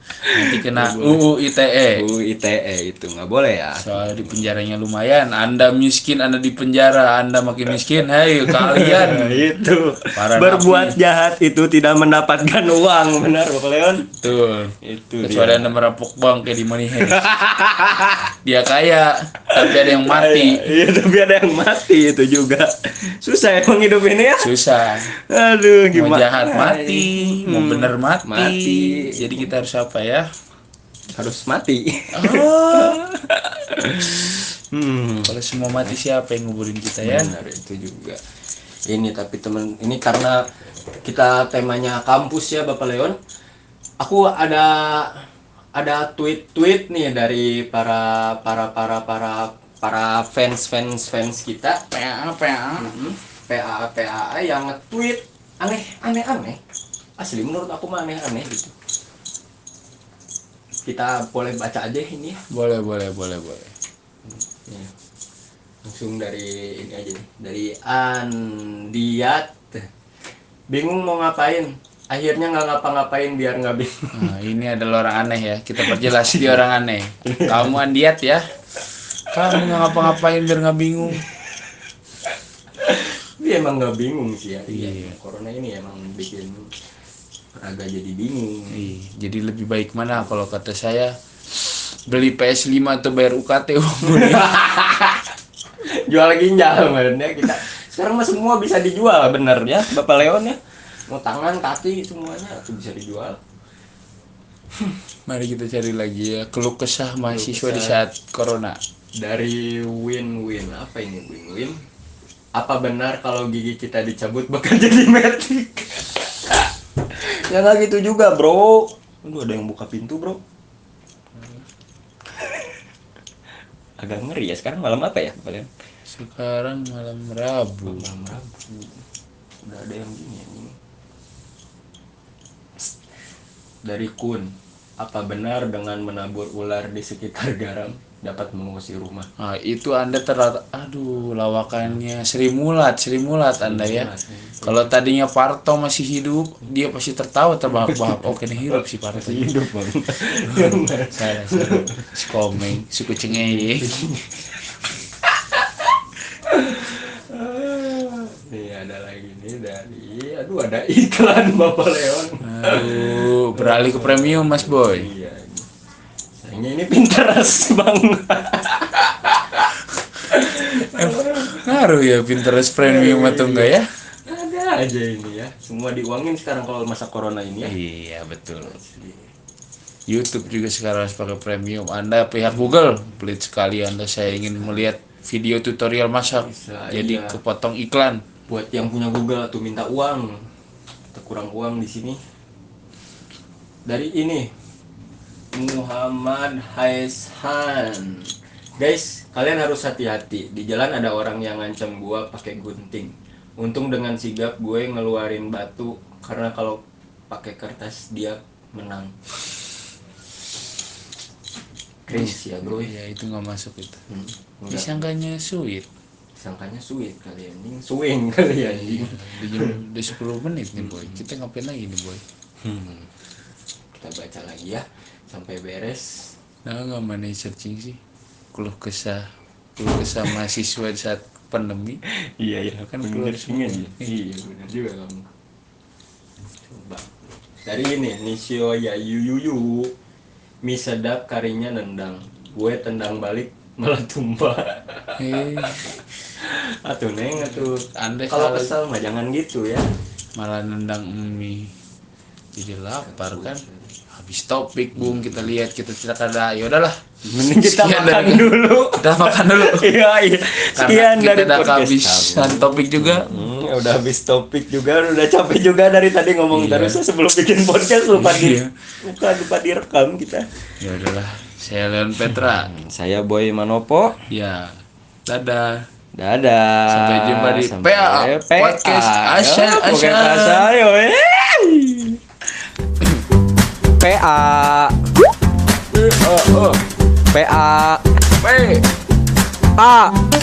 Nanti kena UU ITE. UU ITE itu nggak boleh ya Soalnya E. di penjaranya lumayan. Anda miskin, Anda di penjara, Anda makin miskin. Hei, Nah, kalian. itu Para berbuat jahat itu tidak mendapatkan uang benar Bapak Leon Betul. itu Kecuali Anda merampok bank kayak di Money Heist. Dia kaya, tapi ada yang mati. iya tapi ada yang mati itu juga susah emang hidup ini ya Susah. aduh Mau gimana Hmm. jahat mati, mau bener mati. Mati. Jadi kita harus apa ya? harus mati Oh. hmm Kalau semua mati siapa yang nguburin kita ya? Benar itu juga. Ini tapi temen ini karena kita temanya kampus ya Bapak Leon. Aku ada ada tweet-tweet nih dari para para para para para fans fans fans kita Mhm. PA, PA. PA PA yang nge-tweet aneh aneh aneh asli menurut aku mah aneh aneh gitu kita boleh baca aja ini ya. Boleh, boleh, boleh, boleh. Ya. Langsung dari ini aja nih. Dari Andiat. Bingung mau ngapain? Akhirnya nggak ngapa-ngapain biar nggak bingung. Nah, ini adalah orang aneh ya. Kita perjelas dia orang aneh. Kamu Andiat ya. Kamu nggak ngapa-ngapain biar nggak bingung. Dia emang nggak bingung sih ya. Iya. Corona ini emang bikin agak jadi bingung. Ih, jadi lebih baik mana kalau kata saya beli PS5 atau bayar UKT uang kuliah. Jual ginjal kemarin ya kita. Sekarang mah semua bisa dijual bener ya, Bapak Leon ya. Mau tangan, kaki semuanya itu bisa dijual. Mari kita cari lagi ya keluh kesah mahasiswa di kesah. saat corona. dari win-win apa ini win-win apa benar kalau gigi kita dicabut bakal jadi metik ya nggak gitu juga bro aduh ada yang buka pintu bro agak ngeri ya sekarang malam apa ya kalian Sekarang malam Rabu. malam rabu udah ada yang gini ya ini dari kun apa benar dengan menabur ular di sekitar garam dapat mengusir rumah Nah, itu Anda terlalu aduh lawakannya Sri Mulat, Sri Mulat Anda ya. Kalau tadinya Parto masih hidup, dia pasti tertawa terbahak-bahak. Oke, nih hidup si Parto. hidup bang Salah, salah. Si Komeng, si kucing ngeyek. nih Iya, ada lagi nih dari aduh ada iklan bapak Leon Aduh, beralih ke premium Mas Boy. iya ini. sayangnya ini Pinterest bang Ngaruh ya Pinterest premium atau enggak ya? ada aja ini ya semua diuangin sekarang kalau masa corona ini ya Iya, betul. YouTube juga sekarang harus pakai premium. Anda pihak Google, pelit sekali Anda. Saya ingin melihat video tutorial masak. Bisa, Jadi iya. kepotong iklan. buat yang punya Google tuh minta uang kita kurang uang di sini dari ini Muhammad Haishan guys kalian harus hati-hati di jalan ada orang yang ngancam gua pakai gunting untung dengan sigap gue ngeluarin batu karena kalau pakai kertas dia menang Chris ya bro Iya itu nggak masuk itu. Hmm, enggak. Disangkanya sulit. sangkanya suit kali anjing suing kali ya, anjing Udah jam Hmm. udah 10 menit nih boy. Kita ngapain lagi nih boy? kita baca lagi ya sampai beres Nah nggak mana yang searching sih? Keluh kesah, keluh kesah mahasiswa di saat pandemi. iya iya kan Kan keluar bener semua. semua iya bener juga kamu coba dari ini Nishio ya yuyuyu mie sedap karinya nendang gue tendang balik malah tumpah Eh, atuh neng atuh anda kalau kalau kesal mah jangan gitu ya malah nendang mie jadi lapar kan habis topik bung kita lihat kita tidak ada ya udahlah mending kita Sekian makan dari- dulu kita makan dulu iya iya karena sekian kita dari udah podcast kehabisan kami. topik juga Hmm, udah habis topik juga, udah capek juga dari tadi ngomong Iya. terus ya, sebelum bikin podcast lupa di Iya. lupa, lupa direkam kita. ya udahlah saya Leon Petra Hmm, Saya Boy Manopo. ya dadah Dadah. Sampai jumpa di PA, Podcast Ashan, Yo, Podcast Ashan. Ashan, yo, eh. hey. PA Oh, PA Weh, A